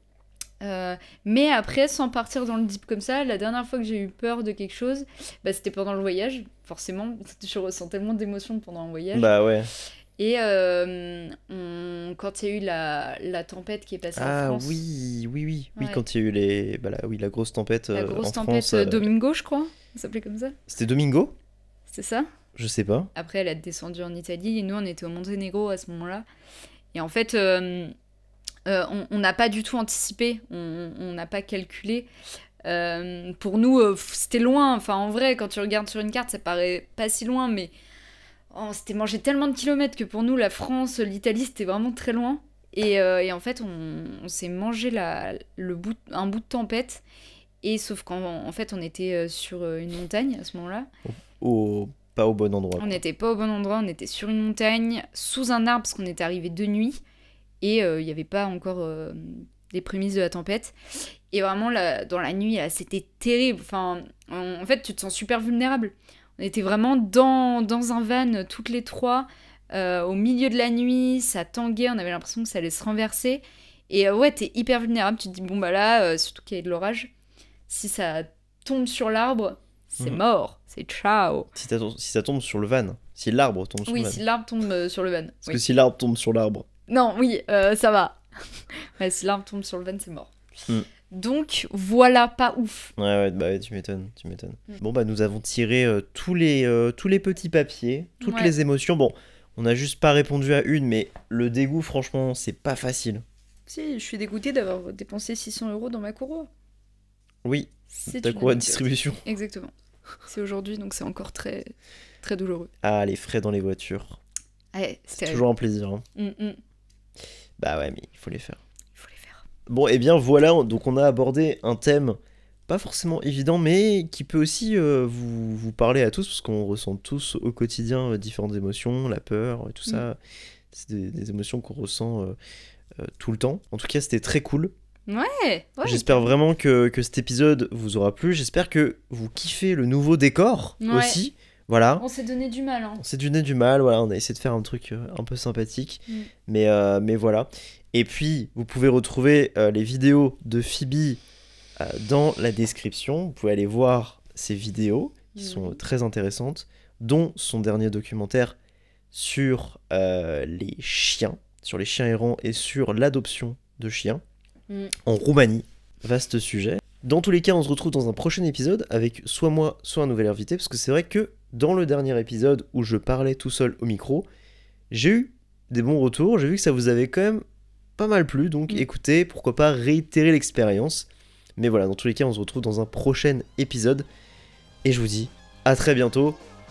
Euh, mais après, sans partir dans le deep comme ça, la dernière fois que j'ai eu peur de quelque chose, bah, c'était pendant le voyage. Forcément, je ressens tellement d'émotions pendant un voyage. Bah ouais. Et euh, on- quand il y a eu la, la tempête qui est passée en Ah France, oui, oui, oui. Oui, Ouais. quand il y a eu les. Bah là, oui, la grosse tempête la euh, grosse en tempête France. euh, euh, Domingo, je crois, ça s'appelait comme ça, C'était Domingo? c'est ça Je sais pas. Après, elle a descendu en Italie et nous, on était au Monténégro à ce moment-là. Et en fait, euh, euh, on- on n'a pas du tout anticipé, on on n'a pas calculé. Euh, pour nous, euh, pff, c'était loin. Enfin, en vrai, quand tu regardes sur une carte, ça paraît pas si loin, mais oh, on s'était mangé tellement de kilomètres que pour nous, la France, l'Italie, c'était vraiment très loin. Et, euh, et en fait, on, on s'est mangé la, le bout, un bout de tempête. Et sauf qu'en en fait, on était euh, sur euh, une montagne à ce moment-là. Au... Pas au bon endroit. On quoi. n'était pas au bon endroit, on était sur une montagne, sous un arbre, parce qu'on était arrivé de nuit, et euh, il n'y avait pas encore euh, les prémices de la tempête. Et vraiment, la- dans la nuit, là, c'était terrible. Enfin, en, en fait, tu te sens super vulnérable. On était vraiment dans, dans un van, toutes les trois, euh, au milieu de la nuit, ça tanguait, on avait l'impression que ça allait se renverser. Et euh, ouais, t'es hyper vulnérable, tu te dis, bon bah là, euh, surtout qu'il y a de l'orage, si ça tombe sur l'arbre, c'est Mhm. mort, c'est ciao. Si, t'as- si ça tombe sur le van, si l'arbre tombe sur Oui, le van. si l'arbre tombe euh, sur le van. Parce oui. que si l'arbre tombe sur l'arbre. Non, oui, euh, ça va. Ouais, si l'arbre tombe sur le van, c'est mort. Mm. Donc, voilà, pas ouf. Ouais, ouais, bah ouais, tu m'étonnes, tu m'étonnes. Mm. Bon, bah nous avons tiré euh, tous, les, euh, tous les petits papiers, toutes Ouais. les émotions. Bon, on n'a juste pas répondu à une, mais le dégoût, franchement, c'est pas facile. Si, je suis dégoûtée d'avoir dépensé 600 euros dans ma courroie. Oui, C'est t'as une quoi à anecdote. distribution Exactement. C'est aujourd'hui, donc c'est encore très, très douloureux. Ah, les frais dans les voitures. Ah, Ouais, C'est c'était... toujours un plaisir. hein. Mm, mm. Il Bah ouais, mais il faut les faire. faut les faire. Bon, et bien voilà, on- donc on a abordé un thème pas forcément évident, mais qui peut aussi euh, vous, vous parler à tous, parce qu'on ressent tous au quotidien euh, différentes émotions, la peur, et tout Mm. ça. C'est des, des émotions qu'on ressent euh, euh, tout le temps. En tout cas, c'était très cool. Ouais, Eh, ouais. J'espère vraiment que, que cet épisode vous aura plu. J'espère que vous kiffez le nouveau décor Ouais. aussi. Voilà. On s'est donné du mal, hein. On s'est donné du mal, voilà, on a essayé de faire un truc euh, un peu sympathique, Mm. mais, euh, mais voilà. Et puis, vous pouvez retrouver euh, les vidéos de Phoebe euh, dans la description. Vous pouvez aller voir ses vidéos, qui sont Oui. très intéressantes, dont son dernier documentaire sur euh, les chiens, sur les chiens errants et sur l'adoption de chiens Mm. en Roumanie. Vaste sujet. Dans tous les cas, on se retrouve dans un prochain épisode avec soit moi, soit un nouvel invité, parce que c'est vrai que dans le dernier épisode où je parlais tout seul au micro, j'ai eu des bons retours, j'ai vu que ça vous avait quand même pas mal plu, donc Mm. écoutez, pourquoi pas réitérer l'expérience. Mais voilà, dans tous les cas, on se retrouve dans un prochain épisode. Et je vous dis à très bientôt.